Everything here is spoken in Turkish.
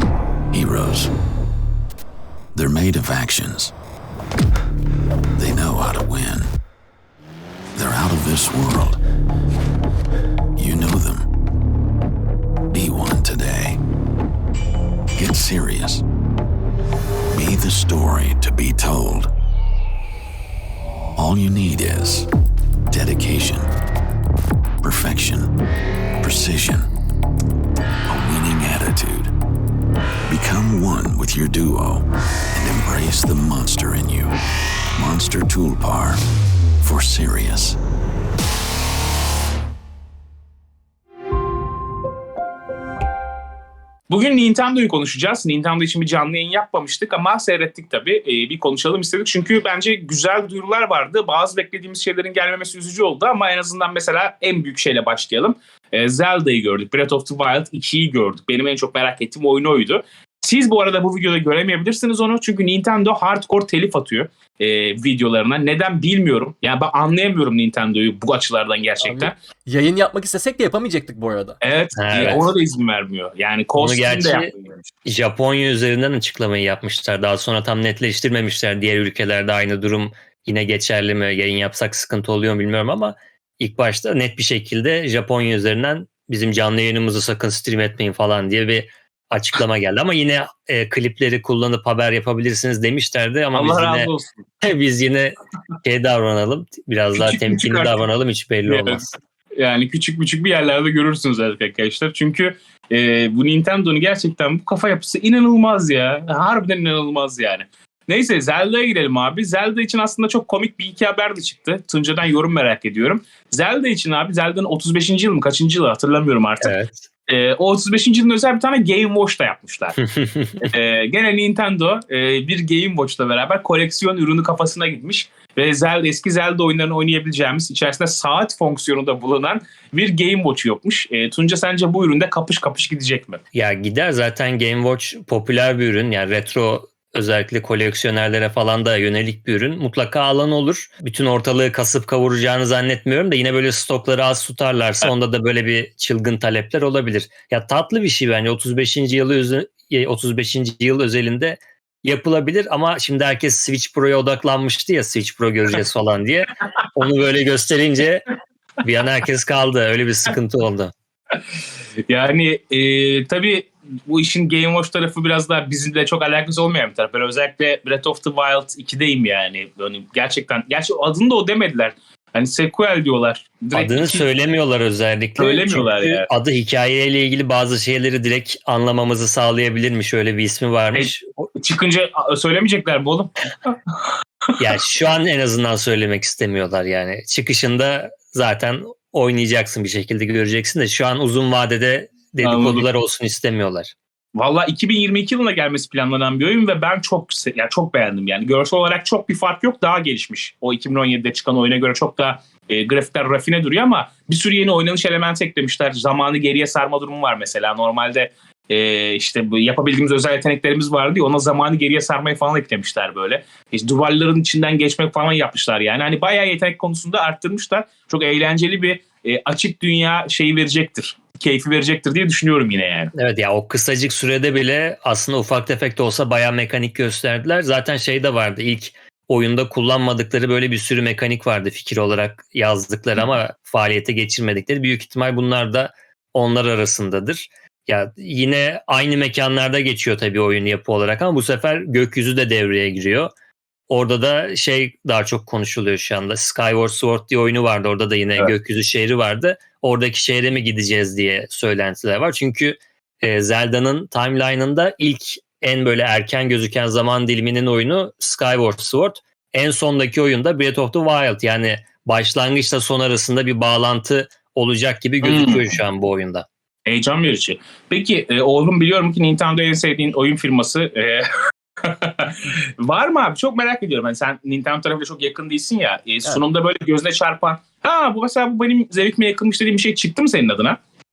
Heroes. They're made of actions. They know how to win. They're out of this world. You know them. Be one today. Get serious. Be the story to be told. All you need is dedication, perfection, precision, a winning attitude. Become one with your duo and embrace the monster in you. Monster Toolbar for serious. Bugün Nintendo'yu konuşacağız. Nintendo için bir canlı yayın yapmamıştık ama seyrettik tabii. Ee, bir konuşalım istedik. Çünkü bence güzel duyurular vardı. Bazı beklediğimiz şeylerin gelmemesi üzücü oldu ama en azından mesela en büyük şeyle başlayalım. Ee, Zelda'yı gördük. Breath of the Wild 2'yi gördük. Benim en çok merak ettiğim oyun oydu. Siz bu arada bu videoda göremeyebilirsiniz onu. Çünkü Nintendo hardcore telif atıyor e, videolarına. Neden bilmiyorum. Yani ben anlayamıyorum Nintendo'yu bu açılardan gerçekten. Abi, Yayın yapmak istesek de yapamayacaktık bu arada. Evet, Evet. ona da izin vermiyor. Yani de gerçi- yapmıyor. Japonya üzerinden açıklamayı yapmışlar. Daha sonra tam netleştirmemişler. Diğer ülkelerde aynı durum yine geçerli mi? Yayın yapsak sıkıntı oluyor mu bilmiyorum ama ilk başta net bir şekilde Japonya üzerinden bizim canlı yayınımızı sakın stream etmeyin falan diye bir açıklama geldi. Ama yine e, klipleri kullanıp haber yapabilirsiniz demişlerdi ama Allah biz yine olsun. biz yine şey davranalım. Biraz daha Küçük küçük temkinli artık. davranalım hiç belli Evet. olmaz. Yani küçük küçük bir yerlerde görürsünüz arkadaşlar. Çünkü e, bu Nintendo'nun gerçekten bu kafa yapısı inanılmaz ya. Harbiden inanılmaz yani. Neyse Zelda'ya gidelim abi. Zelda için aslında çok komik bir iki haber de çıktı. Tunca'dan yorum merak ediyorum. Zelda için abi Zelda'nın 35. yıl mı kaçıncı yılı hatırlamıyorum artık. Evet. E, o 35. yılın özel bir tane Game Watch da yapmışlar. e, gene Nintendo e, bir Game Watch'la beraber koleksiyon ürünü kafasına gitmiş ve Zelda eski Zelda oyunlarını oynayabileceğimiz içerisinde saat fonksiyonu da bulunan bir Game Watch yokmuş. E, Tunca sence bu üründe kapış kapış gidecek mi? Ya gider zaten Game Watch popüler bir ürün. Yani retro özellikle koleksiyonerlere falan da yönelik bir ürün. Mutlaka alan olur. Bütün ortalığı kasıp kavuracağını zannetmiyorum da yine böyle stokları az tutarlarsa onda da böyle bir çılgın talepler olabilir. Ya tatlı bir şey bence 35. yılı özü- 35. yıl özelinde yapılabilir ama şimdi herkes Switch Pro'ya odaklanmıştı ya Switch Pro göreceğiz falan diye. Onu böyle gösterince bir an herkes kaldı. Öyle bir sıkıntı oldu. Yani e, tabii bu işin Game Watch tarafı biraz daha bizimle çok alakası olmayan bir taraf. Ben özellikle Breath of the Wild 2'deyim yani. yani gerçekten, gerçi adını da o demediler. Hani sequel diyorlar. Direkt Adını iki- söylemiyorlar özellikle. Söylemiyorlar Çünkü yani. Adı hikayeyle ilgili bazı şeyleri direkt anlamamızı sağlayabilirmiş. Öyle bir ismi varmış. Çıkınca a, söylemeyecekler mi oğlum? yani şu an en azından söylemek istemiyorlar yani. Çıkışında zaten oynayacaksın bir şekilde göreceksin de şu an uzun vadede dedikodular olsun istemiyorlar. Valla 2022 yılına gelmesi planlanan bir oyun ve ben çok yani çok beğendim. Yani görsel olarak çok bir fark yok. Daha gelişmiş. O 2017'de çıkan oyuna göre çok daha e, grafikler rafine duruyor ama bir sürü yeni oynanış elementi eklemişler. Zamanı geriye sarma durumu var mesela. Normalde e, işte bu yapabildiğimiz özel yeteneklerimiz vardı ya ona zamanı geriye sarmayı falan eklemişler böyle. İşte duvarların içinden geçmek falan yapmışlar yani. Hani bayağı yetenek konusunda arttırmışlar. Çok eğlenceli bir e, açık dünya şeyi verecektir. Keyfi verecektir diye düşünüyorum yine yani. Evet ya o kısacık sürede bile aslında ufak tefek de olsa bayağı mekanik gösterdiler. Zaten şey de vardı ilk oyunda kullanmadıkları böyle bir sürü mekanik vardı fikir olarak yazdıkları ama faaliyete geçirmedikleri. Büyük ihtimal bunlar da onlar arasındadır. Ya yine aynı mekanlarda geçiyor tabii oyun yapı olarak ama bu sefer gökyüzü de devreye giriyor. Orada da şey daha çok konuşuluyor şu anda. Skyward Sword diye oyunu vardı. Orada da yine Evet. gökyüzü şehri vardı. Oradaki şehre mi gideceğiz diye söylentiler var. Çünkü e, Zelda'nın timeline'ında ilk en böyle erken gözüken zaman diliminin oyunu Skyward Sword. En sondaki oyunda Breath of the Wild. Yani başlangıçla son arasında bir bağlantı olacak gibi gözüküyor şu an bu oyunda. Heyecan verici. Peki e, oğlum biliyorum ki Nintendo en sevdiğin oyun firması. E, var mı abi? Çok merak ediyorum. Hani sen Nintendo tarafıyla çok yakın değilsin ya. E, sunumda böyle gözüne çarpan ha bu mesela bu benim zevkime yakınmış dediğim bir şey çıktı mı senin adına?